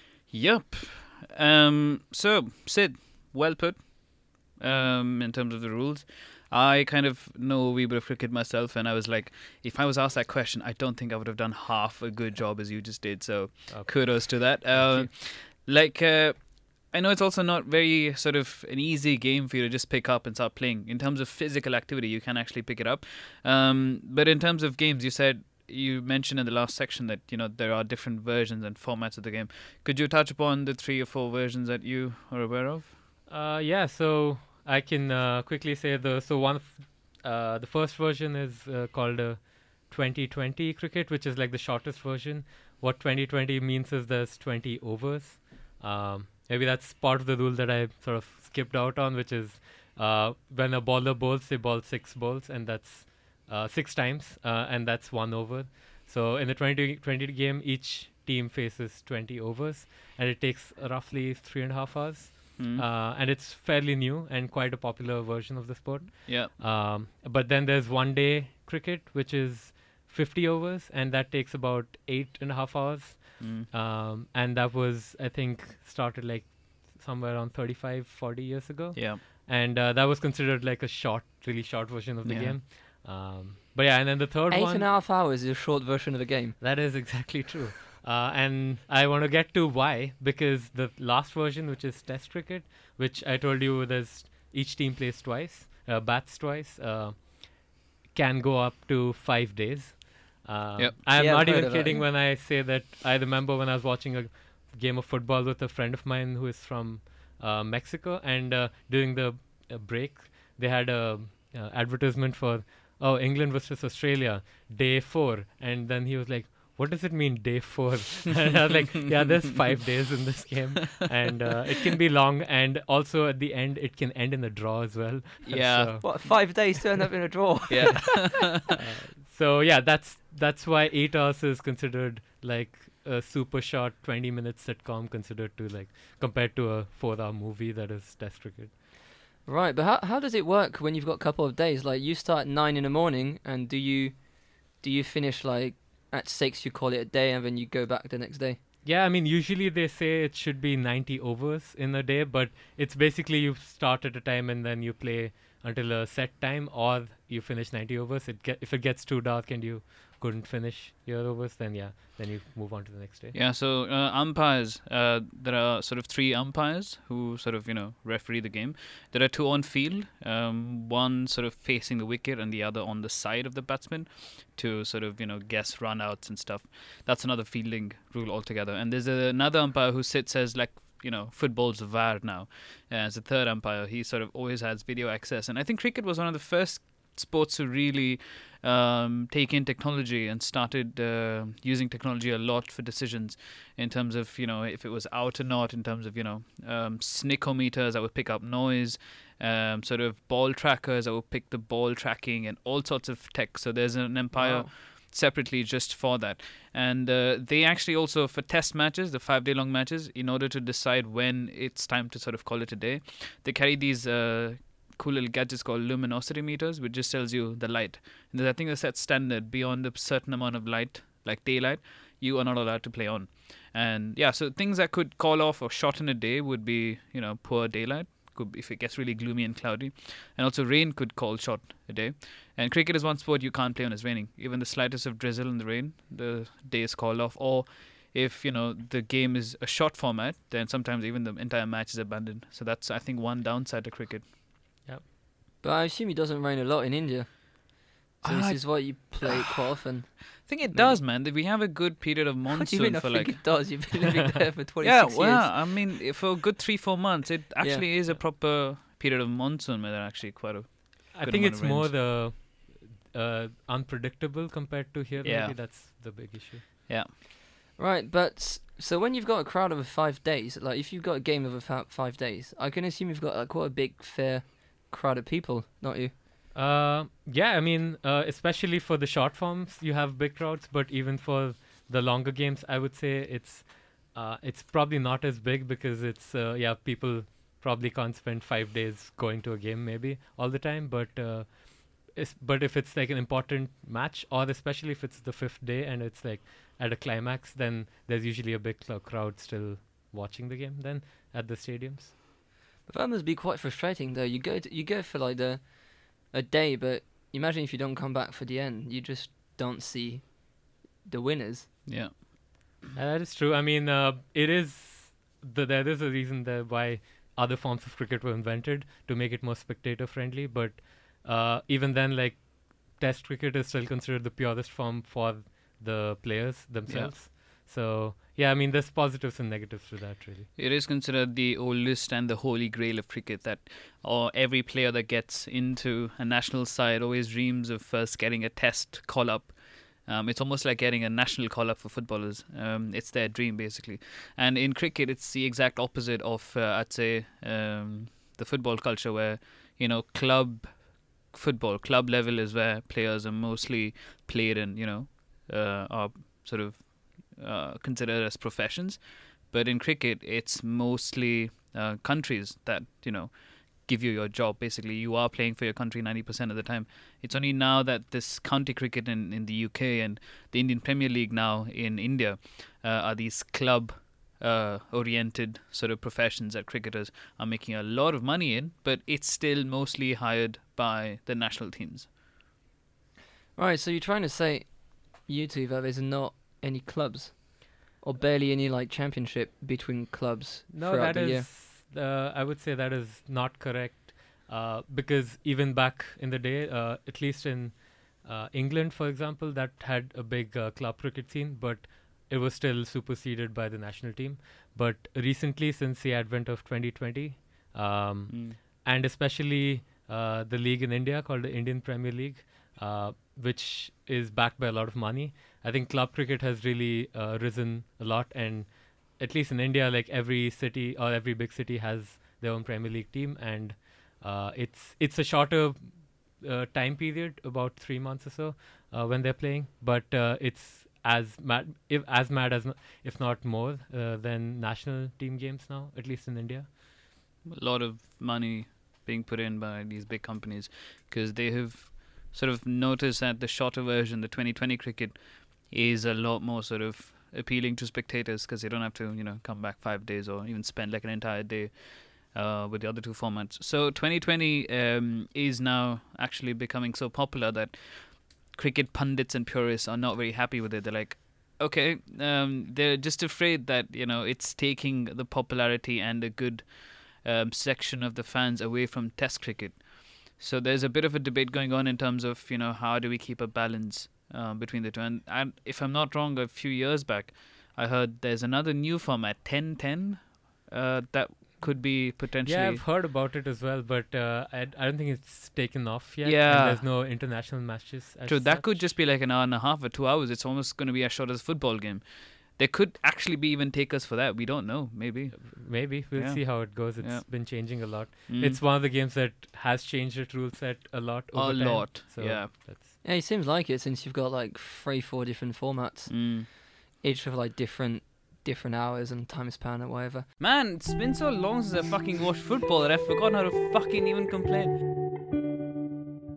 Yep. Um, so, Sid, well put um, in terms of the rules. I kind of know a wee bit of cricket myself, and I was like, if I was asked that question, I don't think I would have done half a good job as you just did. So, Okay. kudos to that. Thank Uh, like, uh, I know it's also not very sort of an easy game for you to just pick up and start playing. In terms of physical activity, you can actually pick it up. Um, but in terms of games, you said you mentioned in the last section that you know there are different versions and formats of the game. Could you touch upon the three or four versions that you are aware of? Uh, yeah, so I can uh, quickly say the so one, f- uh, the first version is uh, called a 2020 cricket, which is like the shortest version. What 2020 means is there's 20 overs. Um, maybe that's part of the rule that I sort of skipped out on, which is uh, when a bowler bowls, they bowl six balls, and that's uh, six times, uh, and that's one over. So in the 2020 game, each team faces 20 overs, and it takes roughly three and a half hours Hmm. uh, and it's fairly new and quite a popular version of the sport. yeah. Um, but then there's one day cricket, which is 50 overs, and that takes about eight and a half hours. Mm. Um, and that was, I think, started like somewhere around 35, 40 years ago. Yeah. And uh, that was considered like a short, really short version of the Yeah. game. Um, but yeah, and then the third Eight one. and a half hours is a short version of the game. That is exactly true. Uh, and I want to get to why because the last version, which is Test cricket, which I told you there's each team plays twice, uh, bats twice, uh, can go up to five days. Um, Yep. I'm Yeah, not even of that, kidding when I say that I remember when I was watching a game of football with a friend of mine who is from uh, Mexico, and uh, during the uh, break, they had a uh, advertisement for oh England versus Australia day four, and then he was like, "What does it mean day four? and I was like, "Yeah, there's five days in this game, and uh, it can be long, and also at the end it can end in a draw as well." Yeah. So, What, five days to end up in a draw? Yeah. so yeah, that's that's why eight hours is considered like a super short 20 minute sitcom considered to like compared to a four hour movie that is test cricket. Right, but how how does it work when you've got a couple of days? Like you start nine in the morning, and do you do you finish like at six? You call it a day, and then you go back the next day. Yeah, I mean, usually they say it should be 90 overs in a day, but it's basically you start at a time and then you play until a set time, or you finish 90 overs. It get, if it gets too dark and you couldn't finish your overs, then yeah, then you move on to the next day. Yeah, so uh, umpires, uh, there are sort of three umpires who sort of, you know, referee the game. There are two on field, um, one sort of facing the wicket and the other on the side of the batsman to sort of, you know, guess run outs and stuff. That's another fielding rule altogether. And there's another umpire who sits as like, you know, football's VAR now. As a third umpire, he sort of always has video access. And I think cricket was one of the first sports to really um, take in technology and started uh, using technology a lot for decisions in terms of you know if it was out or not in terms of you know um, snickometers that would pick up noise um, sort of ball trackers that would pick the ball tracking and all sorts of tech so there's an umpire Wow. separately just for that and uh, they actually also for test matches the five day long matches in order to decide when it's time to sort of call it a day they carry these uh, cool little gadgets called luminosity meters which just tells you the light. And I think they set standard beyond a certain amount of light like daylight you are not allowed to play on. And yeah so things that could call off or shorten a day would be you know poor daylight could if it gets really gloomy and cloudy. And also rain could call short a day. And cricket is one sport you can't play when it's raining. Even the slightest of drizzle in the rain the day is called off. Or if you know the game is a short format then sometimes even the entire match is abandoned. So that's i think one downside to cricket But I assume it doesn't rain a lot in India. So this is why you play it quite often. I think it Maybe. does man we have a good period of What do you mean? monsoon I for think like it does. You've been living there for 26 yeah, years. well, I mean, for a good three, four months, it actually is a proper period of monsoon where there are actually quite a. I Good think it's of more the uh, unpredictable compared to here. Yeah. Maybe that's the big issue. Yeah. Right, but so when you've got a crowd of five days, like if you've got a game of about five days, I can assume you've got like, quite a big, fair crowd of people, not you? Uh, yeah, I mean, uh, especially for the short forms, you have big crowds, but even for the longer games, I would say it's uh, it's probably not as big because it's uh, yeah, people probably can't spend five days going to a game maybe all the time, but uh, but if it's like an important match, or especially if it's the fifth day and it's like at a climax, then there's usually a big crowd still watching the game then at the stadiums. But that must be quite frustrating, though. You go to, you go for like the a day, but imagine if you don't come back for the end, you just don't see the winners. Yeah. Uh, that is true. I mean, uh, it is the, there is a reason that why other forms of cricket were invented to make it more spectator friendly. But uh, even then, like Test cricket is still considered the purest form for the players themselves. So yeah, I mean, there's positives and negatives to that, really. It is considered the oldest and the holy grail of cricket that or every player that gets into a national side always dreams of first getting a test call up. Um, it's almost like getting a national call up for footballers. Um, it's their dream, basically. And in cricket, it's the exact opposite of, uh, I'd say, um, the football culture where, you know, club football, club level is where players are mostly played and, you know, uh, are sort of uh, considered as professions. But in cricket, it's mostly uh, countries that you know give you your job. Basically, you are playing for your country 90% of the time. It's only now that this county cricket in, in the UK and the Indian Premier League now in India uh, are these club uh, oriented sort of professions that cricketers are making a lot of money in, but it's still mostly hired by the national teams. Right, so you're trying to say, you two, that there's not any clubs, or barely any like championship between clubs No, throughout that the year. is. Uh, I would say that is not correct, uh, because even back in the day, uh, at least in uh, England, for example, that had a big uh, club cricket scene, but it was still superseded by the national team. But recently, since the advent of 2020, um, Mm. and especially uh, the league in India called the Indian Premier League, uh, which is backed by a lot of money. I think club cricket has really uh, risen a lot, and at least in India, like every city or every big city has their own Premier League team, and uh, it's it's a shorter uh, time period, about three months or so, uh, when they're playing, but uh, it's as mad, if as mad as if not more uh, than national team games now, at least in India. a lot of money being put in by these big companies because they have sort of noticed that the shorter version, the 2020 cricket, is a lot more sort of appealing to spectators because they don't have to, you know, come back five days or even spend like an entire day uh, with the other two formats. So 2020 um, is now actually becoming so popular that cricket pundits and purists are not very happy with it. They're like, okay, um, they're just afraid that you know it's taking the popularity and a good um, section of the fans away from Test cricket. So there's a bit of a debate going on in terms of you know how do we keep a balance uh, between the two. And, if I'm not wrong, a few years back, I heard there's another new format, 10-10, uh, that could be potentially. Yeah, I've heard about it as well, but uh, I, I don't think it's taken off yet. and Yeah. there's no international matches. as True, that could just be like an hour and a half or two hours. It's almost going to be as short as a football game. There could actually be even takers for that. We don't know. Maybe. maybe we'll Yeah. see how it goes. It's Yeah. been changing a lot. Mm. It's one of the games that has changed its rule set a lot. a Over time, lot. So yeah. That's, Yeah, it seems like it since you've got like three, four different formats, Mm. each with like different different hours and time span or whatever. Man, it's been so long since I fucking watched football that I've forgotten how to fucking even complain.